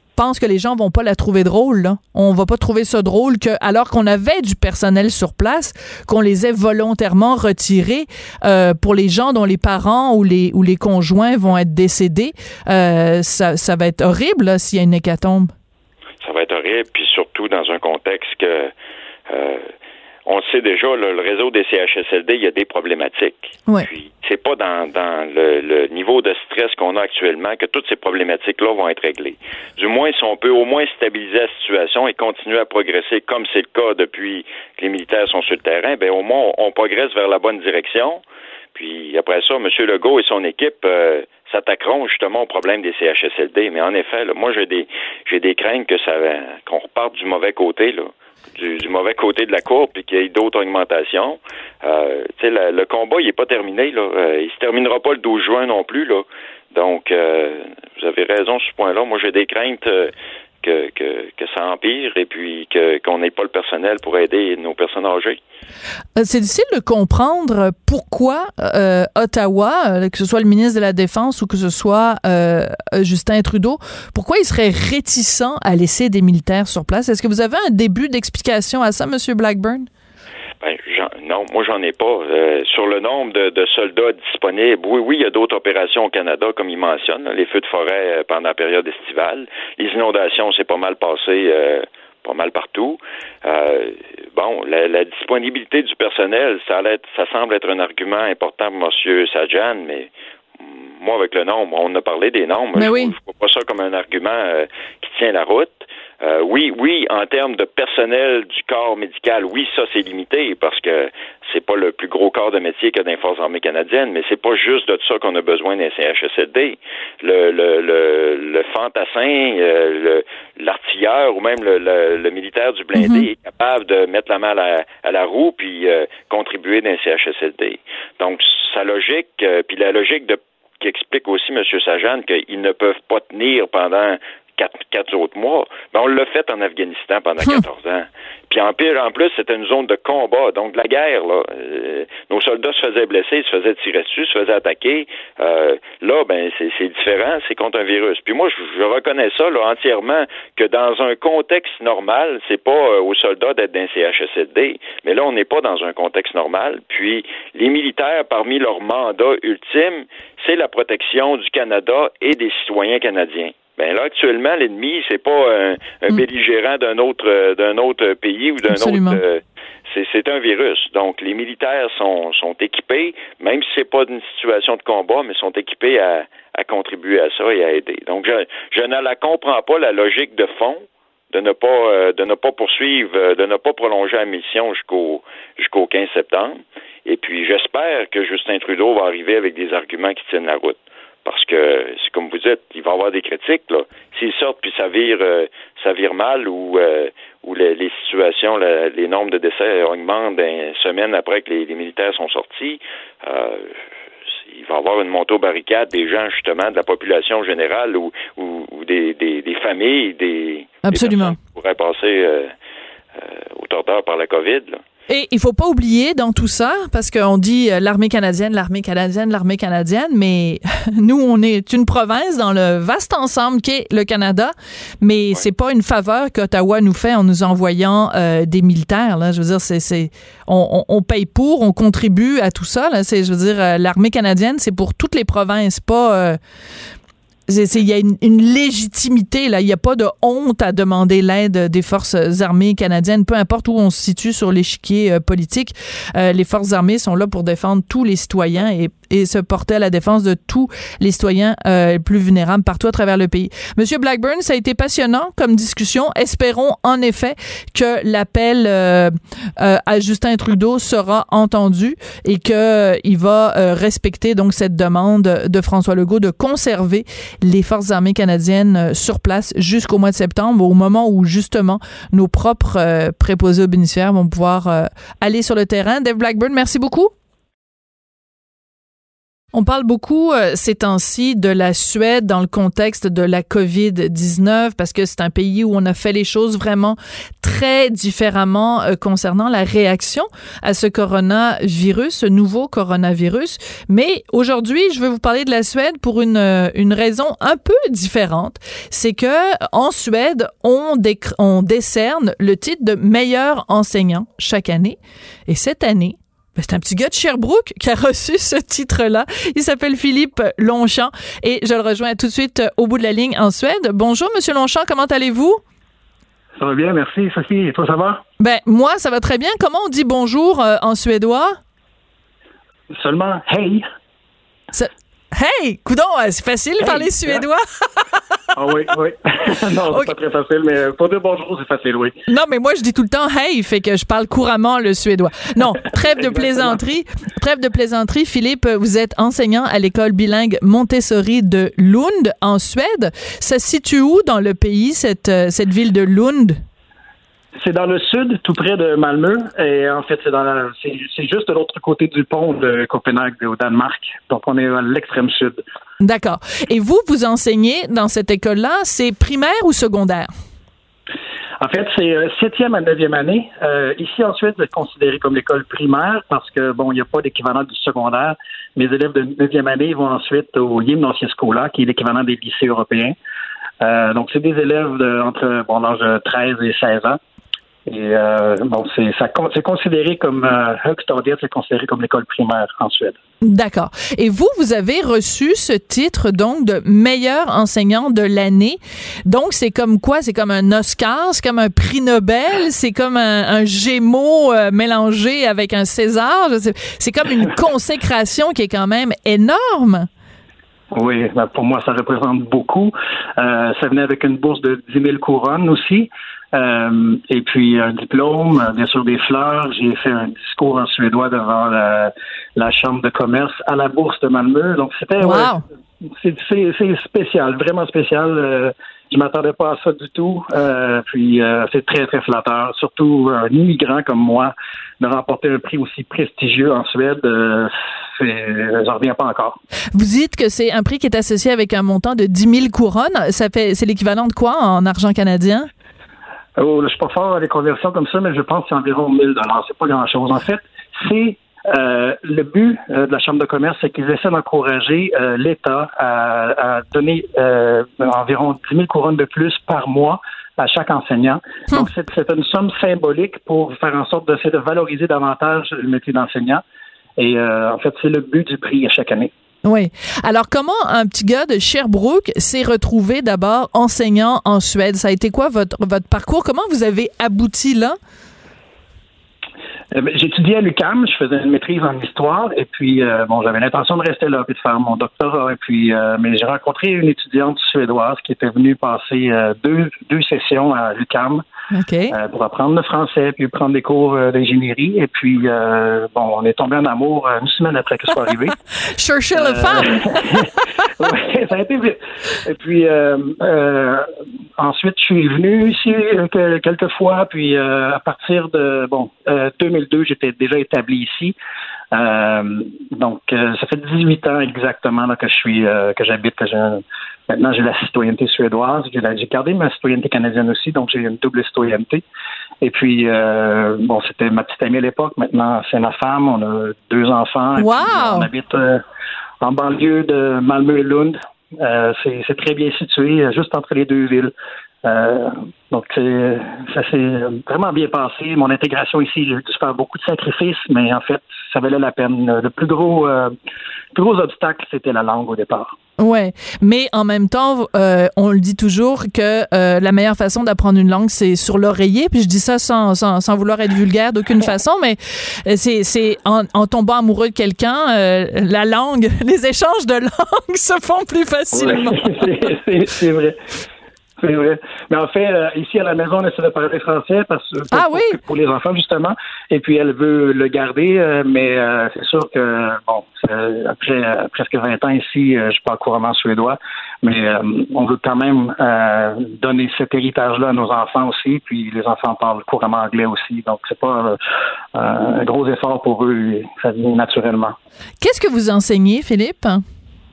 pense que les gens vont pas la trouver drôle. Là. On va pas trouver ça drôle que, alors qu'on avait du personnel sur place, qu'on les ait volontairement retirés euh, pour les gens dont les parents ou les ou les conjoints vont être décédés. Euh, ça, ça va être horrible s'il y a une hécatombe. Ça va être horrible, puis surtout dans un contexte que euh, on le sait déjà, le réseau des CHSLD, il y a des problématiques. Oui. Puis c'est pas dans, dans le, niveau de stress qu'on a actuellement que toutes ces problématiques-là vont être réglées. Du moins, si on peut au moins stabiliser la situation et continuer à progresser comme c'est le cas depuis que les militaires sont sur le terrain, ben au moins on, progresse vers la bonne direction. Puis après ça, M. Legault et son équipe, euh, s'attaqueront justement au problème des CHSLD. Mais en effet, moi j'ai des j'ai des craintes que ça qu'on reparte du mauvais côté là. Du, mauvais côté de la courbe et qu'il y ait d'autres augmentations. Euh, le combat, il n'est pas terminé. Là. Euh, il se terminera pas le 12 juin non plus. Là. Donc, euh, vous avez raison sur ce point-là. Moi, j'ai des craintes euh, que, ça empire et puis qu'on n'ait pas le personnel pour aider nos personnes âgées. Euh, c'est difficile de comprendre pourquoi euh, Ottawa, euh, que ce soit le ministre de la Défense ou que ce soit Justin Trudeau, pourquoi il serait réticent à laisser des militaires sur place? Est-ce que vous avez un début d'explication à ça, M. Blackburn? Ben, non, moi j'en ai pas. Euh, sur le nombre de, soldats disponibles, oui, oui, il y a d'autres opérations au Canada, comme il mentionne, les feux de forêt euh, pendant la période estivale. Les inondations, c'est pas mal passé euh, pas mal partout. bon, la, disponibilité du personnel, ça, ça semble être un argument important pour M. Sajan, mais moi, avec le nombre, on a parlé des nombres. Mais je, oui. ne vois pas ça comme un argument qui tient la route. Euh, oui, oui, en termes de personnel du corps médical, oui, ça c'est limité parce que c'est pas le plus gros corps de métier que dans les forces armées canadiennes, mais c'est pas juste de ça qu'on a besoin d'un CHSLD. Le, le, le, le fantassin, euh, l'artilleur ou même le, militaire du blindé mhm. est capable de mettre la main à la, roue puis euh, contribuer d'un CHSLD. Donc sa logique, puis la logique de qui explique aussi, M. Sajan, qu'ils ne peuvent pas tenir pendant quatre, autres mois. Ben, on l'a fait en Afghanistan pendant 14 hum. ans. Puis en pire, en plus, c'était une zone de combat, donc de la guerre. Là. Euh, nos soldats se faisaient blesser, se faisaient tirer dessus, se faisaient attaquer. Euh, là, ben c'est différent, c'est contre un virus. Puis moi, je, reconnais ça là, entièrement que dans un contexte normal, c'est pas euh, aux soldats d'être d'un CHSLD, mais là, on n'est pas dans un contexte normal. Puis les militaires, parmi leur mandat ultime, c'est la protection du Canada et des citoyens canadiens. Ben là, actuellement, l'ennemi, c'est pas un, un mm. belligérant d'un autre euh, d'un autre pays ou d'un autre. Euh, c'est un virus. Donc, les militaires sont, sont équipés, même si c'est pas une situation de combat, mais sont équipés à, à contribuer à ça et à aider. Donc, je, je ne la comprends pas la logique de fond de ne pas euh, de ne pas poursuivre, de ne pas prolonger la mission jusqu'au jusqu'au 15 septembre. Et puis, j'espère que Justin Trudeau va arriver avec des arguments qui tiennent la route. Parce que, c'est comme vous dites, il va y avoir des critiques. Là. S'ils sortent puis ça vire, euh, ça vire mal ou, euh, ou les, situations, les nombres de décès augmentent une semaine après que les, militaires sont sortis, euh, il va y avoir une montée aux barricades des gens, justement, de la population générale ou, ou, des, des, des, familles, des, Absolument. Des qui pourraient passer au tordeur par la COVID. Là. Et il faut pas oublier dans tout ça, parce qu'on dit euh, l'armée canadienne, l'armée canadienne, l'armée canadienne, mais nous, on est une province dans le vaste ensemble qu'est le Canada, mais c'est pas une faveur qu'Ottawa nous fait en nous envoyant euh, des militaires. Là. Je veux dire, c'est, c'est on, on, paye pour, on contribue à tout ça. Là. C'est, je veux dire, euh, l'armée canadienne, c'est pour toutes les provinces, pas il y a une, légitimité, là. Il n'y a pas de honte à demander l'aide des forces armées canadiennes, peu importe où on se situe sur l'échiquier euh, politique. Euh, les forces armées sont là pour défendre tous les citoyens et et se porter à la défense de tous les citoyens euh, plus vulnérables partout à travers le pays. Monsieur Blackburn, ça a été passionnant comme discussion. Espérons en effet que l'appel euh, euh, à Justin Trudeau sera entendu et que il va respecter donc cette demande de François Legault de conserver les forces armées canadiennes sur place jusqu'au mois de septembre, au moment où justement nos propres préposés aux bénéficiaires vont pouvoir aller sur le terrain. Dave Blackburn, merci beaucoup. On parle beaucoup euh, ces temps-ci de la Suède dans le contexte de la COVID-19 parce que c'est un pays où on a fait les choses vraiment très différemment euh, concernant la réaction à ce coronavirus, ce nouveau coronavirus. Mais aujourd'hui, je veux vous parler de la Suède pour une, euh, une raison un peu différente. C'est que en Suède, on, on décerne le titre de meilleur enseignant chaque année. Et cette année, ben, c'est un petit gars de Sherbrooke qui a reçu ce titre-là. Il s'appelle Philippe Longchamp et je le rejoins tout de suite euh, au bout de la ligne en Suède. Bonjour, Monsieur Longchamp, comment allez-vous? Ça va bien, merci, Sophie. Et toi, ça va? Ben, moi, ça va très bien. Comment on dit bonjour euh, en suédois? Seulement hey. Hey, coudon, c'est facile de parler suédois. ah oui, oui. non, c'est pas très facile, mais pour dire bonjour, c'est facile, oui. Non, mais moi, je dis tout le temps hey, fait que je parle couramment le suédois. Non, trêve de plaisanterie. Trêve de plaisanterie. Philippe, vous êtes enseignant à l'école bilingue Montessori de Lund, en Suède. Ça se situe où dans le pays, cette, euh, cette ville de Lund? C'est dans le sud, tout près de Malmö. Et en fait, c'est dans c'est, juste de l'autre côté du pont de Copenhague au Danemark. Donc, on est à l'extrême sud. D'accord. Et vous, vous enseignez dans cette école-là, c'est primaire ou secondaire? En fait, c'est euh, septième à neuvième année. Euh, ici, ensuite, c'est considéré comme l'école primaire parce que, bon, il n'y a pas d'équivalent du secondaire. Mes élèves de neuvième année vont ensuite au Gymnasiescola, qui est l'équivalent des lycées européens. Euh, donc, c'est des élèves de, entre bon, l'âge de 13 et 16 ans. Et euh, bon, c'est considéré comme euh, c'est considéré comme l'école primaire en Suède. D'accord. Et vous, vous avez reçu ce titre donc de meilleur enseignant de l'année. Donc c'est comme quoi? C'est comme un Oscar, c'est comme un prix Nobel, c'est comme un, un Gémeaux euh, mélangé avec un César. C'est comme une consécration qui est quand même énorme. Oui, ben pour moi, ça représente beaucoup. Euh, ça venait avec une bourse de 10 000 couronnes aussi. Euh, et puis un diplôme, bien sûr des fleurs. J'ai fait un discours en suédois devant la, chambre de commerce à la bourse de Malmö. Donc c'était wow. c'est spécial, vraiment spécial. Euh, je m'attendais pas à ça du tout. Euh, puis euh, c'est très très flatteur, surtout un immigrant comme moi de remporter un prix aussi prestigieux en Suède. Euh, j'en reviens pas encore. Vous dites que c'est un prix qui est associé avec un montant de 10 000 couronnes. Ça fait c'est l'équivalent de quoi en argent canadien? Oh, je suis pas fort à les conversions comme ça, mais je pense que c'est environ 1000 dollars. C'est pas grand-chose. En fait, c'est euh, le but euh, de la Chambre de commerce, c'est qu'ils essaient d'encourager euh, l'État à, à donner environ 10 000 couronnes de plus par mois à chaque enseignant. Hmm. Donc, c'est une somme symbolique pour faire en sorte d'essayer de valoriser davantage le métier d'enseignant. Et en fait, c'est le but du prix à chaque année. Oui. Alors, comment un petit gars de Sherbrooke s'est retrouvé d'abord enseignant en Suède? Ça a été quoi votre, parcours? Comment vous avez abouti là? Euh, ben, j'étudiais à l'UCAM, je faisais une maîtrise en histoire, et puis euh, bon, j'avais l'intention de rester là et de faire mon doctorat. Et puis, euh, mais j'ai rencontré une étudiante suédoise qui était venue passer deux, deux sessions à l'UCAM euh, pour apprendre le français, puis prendre des cours euh, d'ingénierie. Et puis, euh, bon, on est tombé en amour une semaine après que ce soit arrivé. Chercher le femme! oui, ça a été vite. Et puis, ensuite, je suis venu ici quelques fois, puis à partir de, bon, 2002, j'étais déjà établi ici. Donc, ça fait 18 ans exactement là, que je suis, que j'habite, que Maintenant, j'ai la citoyenneté suédoise. J'ai gardé ma citoyenneté canadienne aussi, donc j'ai une double citoyenneté. Et puis, euh, bon, c'était ma petite amie à l'époque. Maintenant, c'est ma femme. On a deux enfants. Wow! on habite euh, en banlieue de Malmö et Lund. Euh, c'est très bien situé, juste entre les deux villes. Donc, ça s'est vraiment bien passé. Mon intégration ici, j'ai dû faire beaucoup de sacrifices, mais en fait, ça valait la peine. Le plus gros, le plus gros obstacle, c'était la langue au départ. Ouais, mais en même temps, euh, on le dit toujours que euh, la meilleure façon d'apprendre une langue, c'est sur l'oreiller. Puis je dis ça sans, sans, sans vouloir être vulgaire d'aucune façon, mais euh, c'est, c'est en, en, tombant amoureux de quelqu'un, la langue, les échanges de langue se font plus facilement. c'est vrai. C'est vrai. Mais en fait, euh, ici à la maison, on essaie de parler français parce que ah, pour, oui? pour les enfants justement. Et puis elle veut le garder, euh, mais euh, c'est sûr que bon, après presque 20 ans ici, je parle couramment suédois, mais on veut quand même donner cet héritage-là à nos enfants aussi. Puis les enfants parlent couramment anglais aussi, donc c'est pas un gros effort pour eux, ça vient naturellement. Qu'est-ce que vous enseignez, Philippe?